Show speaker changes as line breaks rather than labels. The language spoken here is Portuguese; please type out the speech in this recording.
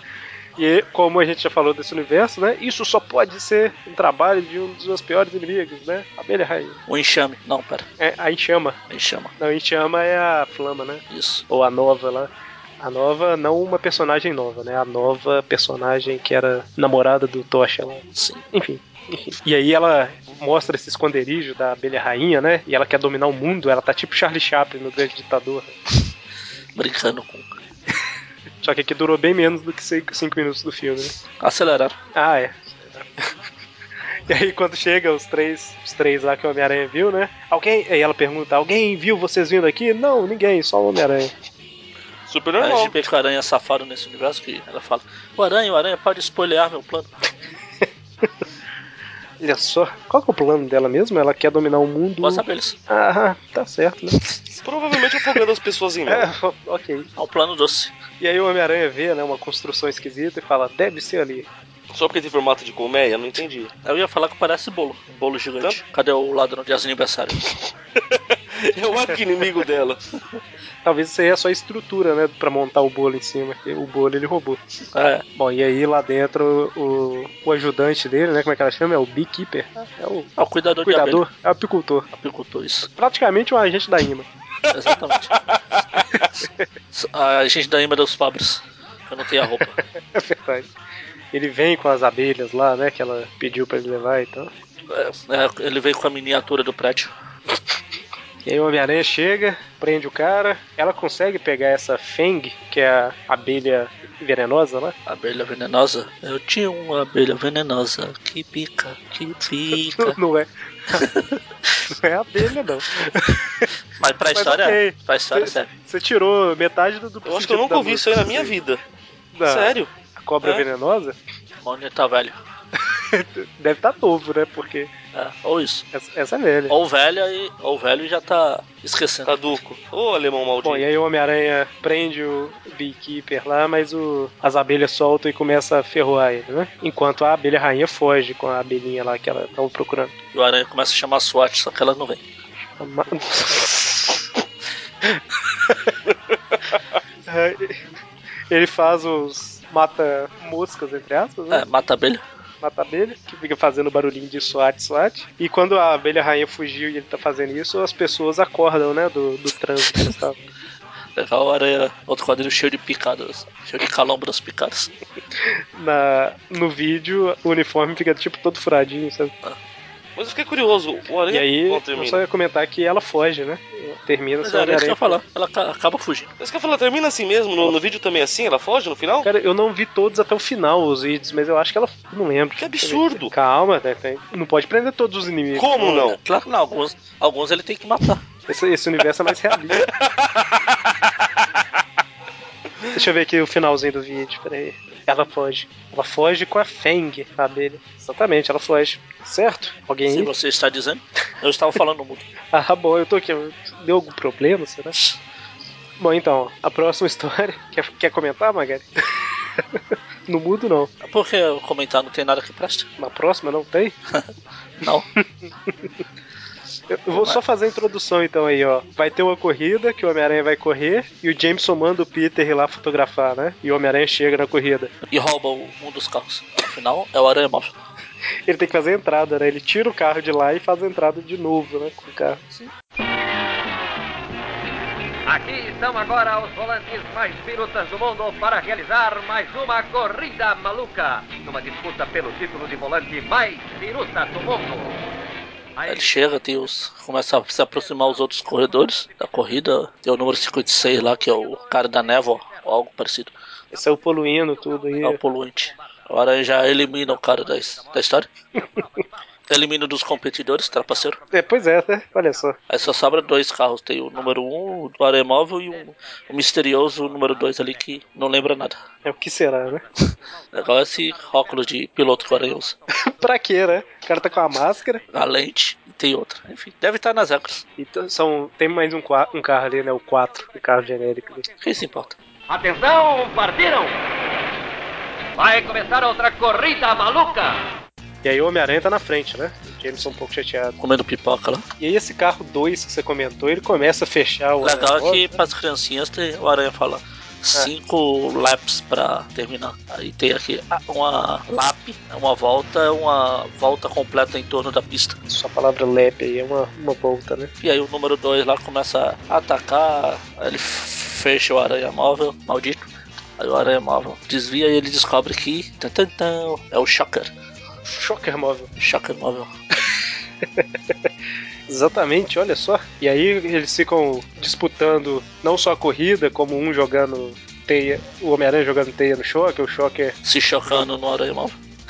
E como a gente já falou desse universo, né? Isso só pode ser um trabalho de um dos meus piores inimigos, né? A Abelha rainha.
O enxame. Não, pera.
É, a enxama.
Enxama.
Não, a enxama é a flama, né?
Isso.
Ou a nova lá. A nova, não uma personagem nova, né? A nova personagem que era namorada do Tocha lá.
Sim.
Enfim. enfim. E aí ela mostra esse esconderijo da abelha rainha, né? E ela quer dominar o mundo, ela tá tipo Charlie Chaplin no Grande Ditador.
Brincando com.
Só que aqui durou bem menos do que 5 minutos do filme, né?
Aceleraram.
Ah, é. E aí quando chega os três, os três lá que o Homem-Aranha viu, né? Alguém, aí ela pergunta: "Alguém viu vocês vindo aqui?" Não, ninguém, só o Homem-Aranha.
Super
Tá
A
normal.
gente vê que o Aranha é safado nesse universo que ela fala: O Aranha, o Aranha pode spoilear meu plano.
Uhum. Olha só, qual que é o plano dela mesmo? Ela quer dominar o mundo.
Pode saber isso.
Ah, tá certo, né?
Provavelmente é afogando as pessoas em
É,
mel.
ok.
É um plano doce.
E aí o Homem-Aranha vê, né, uma construção esquisita e fala: "Deve ser ali".
Só porque tem formato de colmeia, não entendi.
Eu ia falar que parece bolo. Um bolo gigante. Cadê o ladrão de aniversário?
É o arco inimigo dela.
Talvez isso aí é só a estrutura, né, pra montar o bolo em cima, que o bolo ele roubou.
É,
Bom, e aí lá dentro o, o ajudante dele, né, como é que ela chama? É o beekeeper. É o
é o cuidador,
cuidador, é o apicultor.
de abelha. Apicultor, isso.
praticamente um agente da IMA.
Exatamente. a gente da Ima dos Fabres. Eu não tenho a roupa.
É verdade. Ele vem com as abelhas lá, né? Que ela pediu pra ele levar e tal.
É, é, ele veio com a miniatura do prédio.
E aí o Homem-Aranha chega, prende o cara. Ela consegue pegar essa Feng, que é a abelha venenosa lá.
Abelha venenosa. Eu tinha uma abelha venenosa. Que pica, que pica.
Não é. Não é abelha, não.
Mas pra
Mas
história,
ok.
pra história
Você-
serve.
Você tirou metade do. do
Eu acho que eu nunca ouvi isso aí na minha vida.
Da-
Sério?
A cobra
É.
venenosa?
Mônio tá velho.
Deve estar novo, né? Porque
É, ou isso.
essa, essa é velha.
Ou velha e. Ou velho e já tá esquecendo.
Caduco. Ô, alemão
Bom, e
maldito.
aí o Homem-Aranha prende o Beekeeper lá, mas o- as abelhas soltam e começa a ferroar ele, né? Enquanto a abelha rainha foge com a abelhinha lá que ela tava procurando.
E o aranha começa a chamar a SWAT, só que ela não vem.
Ma- Ai, ele faz os mata-moscas, entre aspas, né?
É, mata a abelha.
Mata abelha, que fica fazendo barulhinho de SWAT, SWAT. E quando a abelha rainha fugiu e ele tá fazendo isso, as pessoas acordam, né? Do, do trânsito que elas estavam.
Legal, o aranha. Outro quadrinho cheio de picadas. Cheio de calambras picadas.
na, no vídeo, o uniforme fica tipo todo furadinho, sabe?
Mas eu fiquei curioso. O
E
aranha
aí,
Bom,
eu
termina.
só ia comentar que ela foge, né? Termina
Mas
sem
é, era isso que
Homem-Aranha.
eu ia falar. Ela ca- acaba fugindo.
Mas que eu falar, termina assim mesmo? No, no vídeo também é assim? Ela foge no final?
Cara, eu não vi todos até o final os vídeos, mas eu acho que ela. Não lembro.
Que absurdo.
Calma, né? tem- não pode prender todos os inimigos.
Como não?
Claro que não, alguns, alguns ele tem que matar.
Esse, esse universo é mais realista. Deixa eu ver aqui o finalzinho do vídeo, peraí. Ela foge. Ela foge com a Feng, a abelha. Exatamente, ela foge. Certo? Alguém
Se
aí?
você está dizendo, eu estava falando muito.
Ah, bom, eu tô aqui. Deu algum problema, será? Bom, então, a próxima história. Quer, quer comentar, Magari? não mudo, não.
Porque eu comentar não tem nada que preste.
Na próxima não tem?
Não.
Eu eu vou só fazer a introdução, então, aí, ó. Vai ter uma corrida que o Homem-Aranha vai correr e o Jameson manda o Peter ir lá fotografar, né? E o Homem-Aranha chega na corrida.
E rouba o- um dos carros. Afinal, é o Aranha Máfia.
Ele tem que fazer a entrada, né? Ele tira o carro de lá e faz a entrada de novo, né? Com o carro.
Aqui estão agora os volantes mais pirutas do mundo para realizar mais uma corrida maluca. Numa disputa pelo título de volante mais piruta do mundo.
Ele chega, tem os. começa a se aproximar os outros corredores da corrida. Tem o número 56 lá, que é o cara da névoa, ou algo parecido.
Ele saiu é poluindo tudo aí.
É o poluente. O Aranha já elimina o cara da, his- da história. elimina dos competidores, trapaceiro.
É, pois é, né? Olha só.
Aí só sobra dois carros. Tem o número 1, um, o do aeromóvel e o, o misterioso número 2 ali que não lembra nada.
É o que será, né?
Legal esse óculos de piloto que o Aranha usa.
pra quê, né? O cara tá com a máscara.
A lente e tem outra. Enfim, deve estar nas regras.
Então, são, tem mais um, qua- um carro ali, né? O 4, um carro genérico. ali.
Quem se importa?
Atenção, partiram! Vai começar outra corrida maluca!
E aí o Homem-Aranha tá na frente, né? O Jameson um pouco chateado.
Comendo pipoca lá.
E aí esse carro 2 que você comentou, ele começa a fechar o...
Legal é que
aeromóvel,
pras criancinhas tem, o Aranha fala. Cinco laps pra terminar. Aí tem aqui ah, uma lap, uma volta, uma volta completa em torno da pista.
né? Sua palavra lap aí é uma, uma volta, né?
E aí o número 2 lá começa a atacar, aí ele f- fecha o aranha móvel, maldito. Aí o aranha móvel desvia e ele descobre que tan, tan, tan, é o Shocker.
Shocker móvel.
Shocker móvel.
Exatamente, olha só. E aí eles ficam disputando não só a corrida, como um jogando teia, o Homem-Aranha jogando teia no choque, é, o Shocker.
Se chocando no aranha móvel.